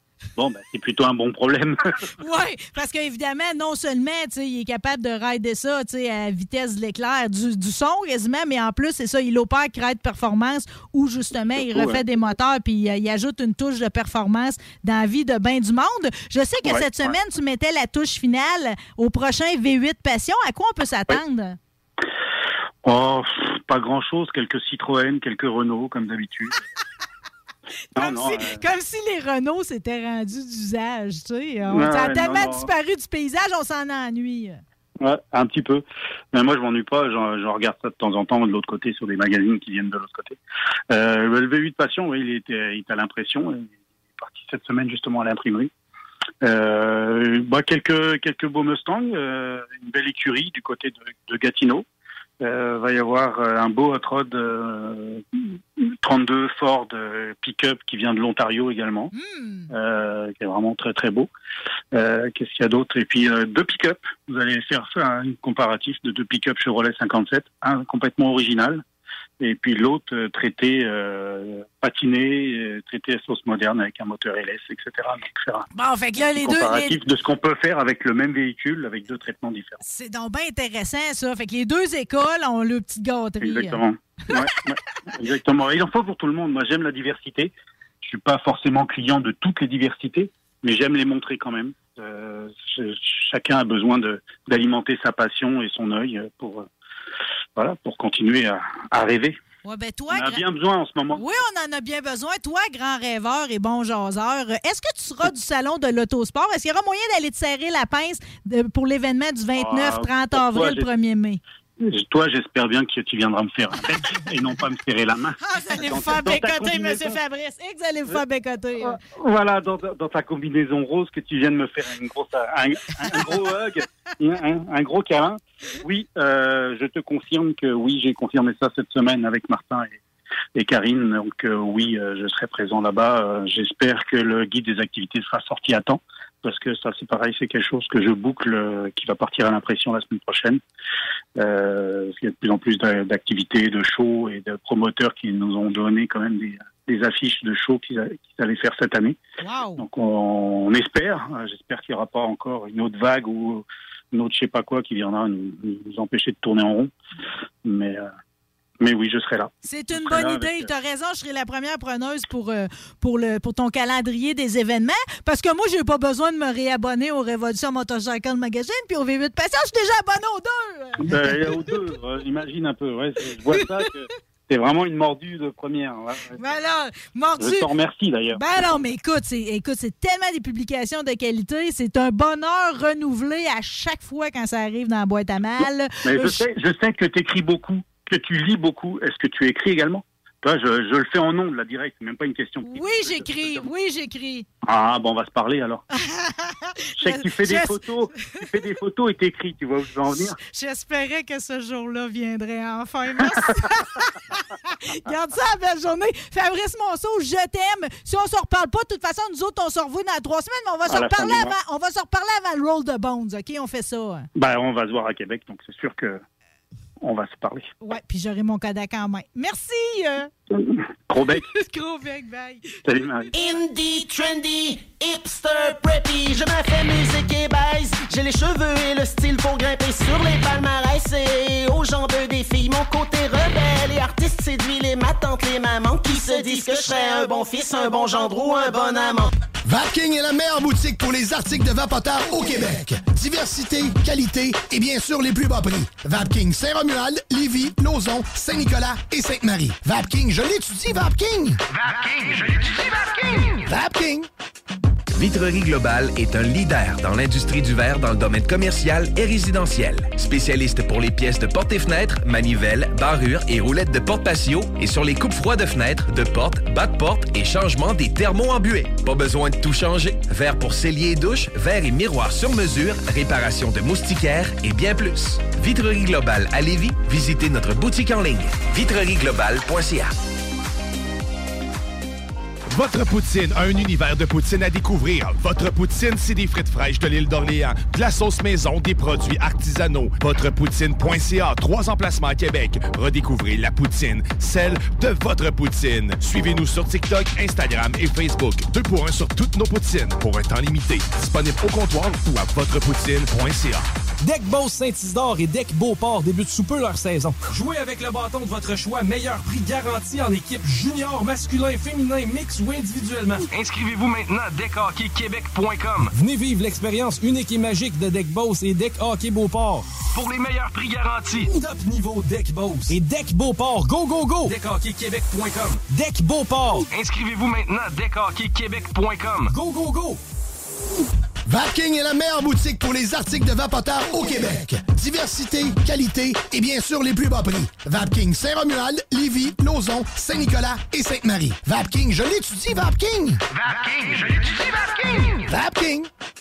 Bon, ben, c'est plutôt un bon problème. Oui, parce qu'évidemment, non seulement il est capable de rider ça à vitesse de l'éclair, du, du son quasiment, mais en plus, c'est ça, il opère Crête Performance où justement il refait ouais. des moteurs puis euh, il ajoute une touche de performance dans la vie de bien du monde. Je sais que Ouais, cette ouais. semaine, tu mettais la touche finale au prochain V8 Passion. À quoi on peut s'attendre? oh, pas grand chose, quelques Citroën, quelques Renault, comme d'habitude. non, Comme, non, si, euh, comme si les Renault s'étaient rendus d'usage, tu sais. On Ouais, a tellement non, disparu du paysage, on s'en ennuie. Ouais, un petit peu. Mais moi, je m'ennuie pas. J'en j'en regarde ça de temps en temps de l'autre côté sur des magazines qui viennent de l'autre côté. Euh, le V8 Passion, oui, il était, il était à l'impression. Il est parti cette semaine justement à l'imprimerie. Euh, bah, quelques quelques beaux Mustangs, euh, une belle écurie du côté de, de Gatineau. Euh, va y avoir euh, un beau hot rod euh, 32 Ford euh, pick-up qui vient de l'Ontario également, euh, qui est vraiment très très beau. Euh, Qu'est-ce qu'il y a d'autre? Et puis euh, deux pick-up. Vous allez faire ça, un comparatif de deux pick-up Chevrolet 57, un complètement original, et puis l'autre euh, traité euh, patiné, euh, traité à sauce moderne avec un moteur LS, etc. Donc faire un Bon, fait que là, les deux. les- de ce qu'on peut faire avec le même véhicule, avec deux traitements différents. C'est donc bien intéressant, ça. Fait que les deux écoles ont le petite gâterie. Exactement. Ouais, ouais, exactement. Il en faut pour tout le monde. Moi, j'aime la diversité. Je suis pas forcément client de toutes les diversités, mais j'aime les montrer quand même. Euh, ch- chacun a besoin d'alimenter sa passion et son œil pour voilà pour continuer à, à rêver. Ouais, ben toi, On a gra- bien besoin en ce moment. Oui, on en a bien besoin. Toi, grand rêveur et bon jaseur, est-ce que tu seras du salon de l'autosport? Est-ce qu'il y aura moyen d'aller te serrer la pince de- pour l'événement du 29, 30 Ah, avril, pourquoi 1er mai? Toi, j'espère bien que tu viendras me faire un bec et non pas me serrer la main. Ah, vous allez Dans vous ta- faire bécoter, M. Fabrice. Et que vous allez vous faire bécoter. hein. Voilà, dans, dans ta combinaison rose, que tu viens de me faire une grosse, un, un gros hug, un, un gros câlin. Oui, euh, je te confirme que oui, j'ai confirmé ça cette semaine avec Martin et, et Karine. Donc euh, oui, euh, je serai présent là-bas. Euh, J'espère que le guide des activités sera sorti à temps. Parce que ça, c'est pareil, c'est quelque chose que je boucle, euh, qui va partir à l'impression la semaine prochaine. Euh, qu'il y a de plus en plus d'a- d'activités, de shows et de promoteurs qui nous ont donné quand même des, des affiches de shows qu'ils allaient faire cette année. Donc on, on espère, euh, j'espère qu'il n'y aura pas encore une autre vague ou une autre je sais pas quoi qui viendra nous, nous empêcher de tourner en rond. Mais, euh, mais oui, je serai là. C'est une bonne idée. avec, Tu as raison, je serai la première preneuse pour, euh, pour, le, pour ton calendrier des événements. Parce que moi, j'ai pas besoin de me réabonner au Révolution Motorcycle Magazine puis au V8 Passion. Je suis déjà abonné aux deux. Euh, a aux deux, euh, imagine un peu. Ouais, c'est- je vois ça que c'est vraiment une mordue de première. ouais. Ben là, mordu. Je t'en remercie d'ailleurs. Ben non, mais écoute, c'est écoute, c'est tellement des publications de qualité. C'est un bonheur renouvelé à chaque fois quand ça arrive dans la boîte à mal. Mais Euh, je sais, je sais que tu écris beaucoup, que tu lis beaucoup. Est-ce que tu écris également Toi, je, je le fais en nom de la direct, c'est même pas une question. Oui, j'écris. Oui, j'écris. Ah bon, on va se parler alors. je sais que tu fais des photos, tu fais des photos et t'écris, tu vois où je veux en venir. J'espérais que ce jour-là viendrait enfin. Merci. Garde ça, belle journée. Fabrice Monceau, je t'aime. Si on se reparle pas, de toute façon, nous autres, on se revoit dans trois semaines, mais on va, se reparler avant, on va se reparler avant le Roll de Bones, OK? On fait ça. Bah, on va se voir à Québec, donc c'est sûr que on va se parler. Ouais, puis j'aurai mon Kodak en main. Merci. euh. Gros bec. Gros bec, bye. Salut Marie. Indie, trendy, hipster, preppy, je fais musique et baise. J'ai les cheveux et le style pour grimper sur les palmarès et aux jambes des filles. Mon côté rebelle et artiste séduit les ma tante, les mamans qui se disent que je serais un bon fils, un bon gendre ou un bon amant. Vapking est la meilleure boutique pour les articles de vapoteurs au Québec. Diversité, qualité et bien sûr les plus bas prix. Vapking Saint-Romuald, Lévis, Lauson, Saint-Nicolas et Sainte-Marie. Vapking, je l'étudie, Vapking! Vapking, je l'étudie, Vapking! Vapking! Vitrerie Globale est un leader dans l'industrie du verre dans le domaine commercial et résidentiel. Spécialiste pour les pièces de portes et fenêtres, manivelles, barrures et roulettes de porte patio et sur les coupes froides de fenêtres, de portes, bas de porte et changement des thermos embués. Pas besoin de tout changer. Verre pour cellier et douche, verre et miroir sur mesure, réparation de moustiquaires et bien plus. Vitrerie Globale à Lévis, visitez notre boutique en ligne vitrerieglobale.ca. Votre poutine, un univers de poutine à découvrir. Votre poutine, c'est des frites fraîches de l'île d'Orléans, de la sauce maison, des produits artisanaux. Votrepoutine.ca, trois emplacements à Québec. Redécouvrez la poutine, celle de votre poutine. Suivez-nous sur TikTok, Instagram et Facebook. Deux pour un sur toutes nos poutines, pour un temps limité. Disponible au comptoir ou à votrepoutine.ca. Deck Boss Saint-Isidore et Deck Beauport débutent sous peu leur saison. Jouez avec le bâton de votre choix, meilleur prix garanti en équipe junior, masculin, féminin, mix ou individuellement. Inscrivez-vous maintenant à deckhockeyquebec.com. Venez vivre l'expérience unique et magique de Deck Boss et Deck Hockey Beauport. Pour les meilleurs prix garantis. Top niveau Deck Boss. Et Deck Beauport. Go, go, go! Deckhockeyquebec.com. Deck Beauport. Inscrivez-vous maintenant à deckhockeyquebec.com. Go, go, go! Vapking est la meilleure boutique pour les articles de vapoteurs au Québec. Diversité, qualité et bien sûr les plus bas prix. Vapking Saint-Romuald, Lévis, Lauson, Saint-Nicolas et Sainte-Marie. Vapking, je l'étudie, Vapking! Vapking, je l'étudie, Vapking! Vapking!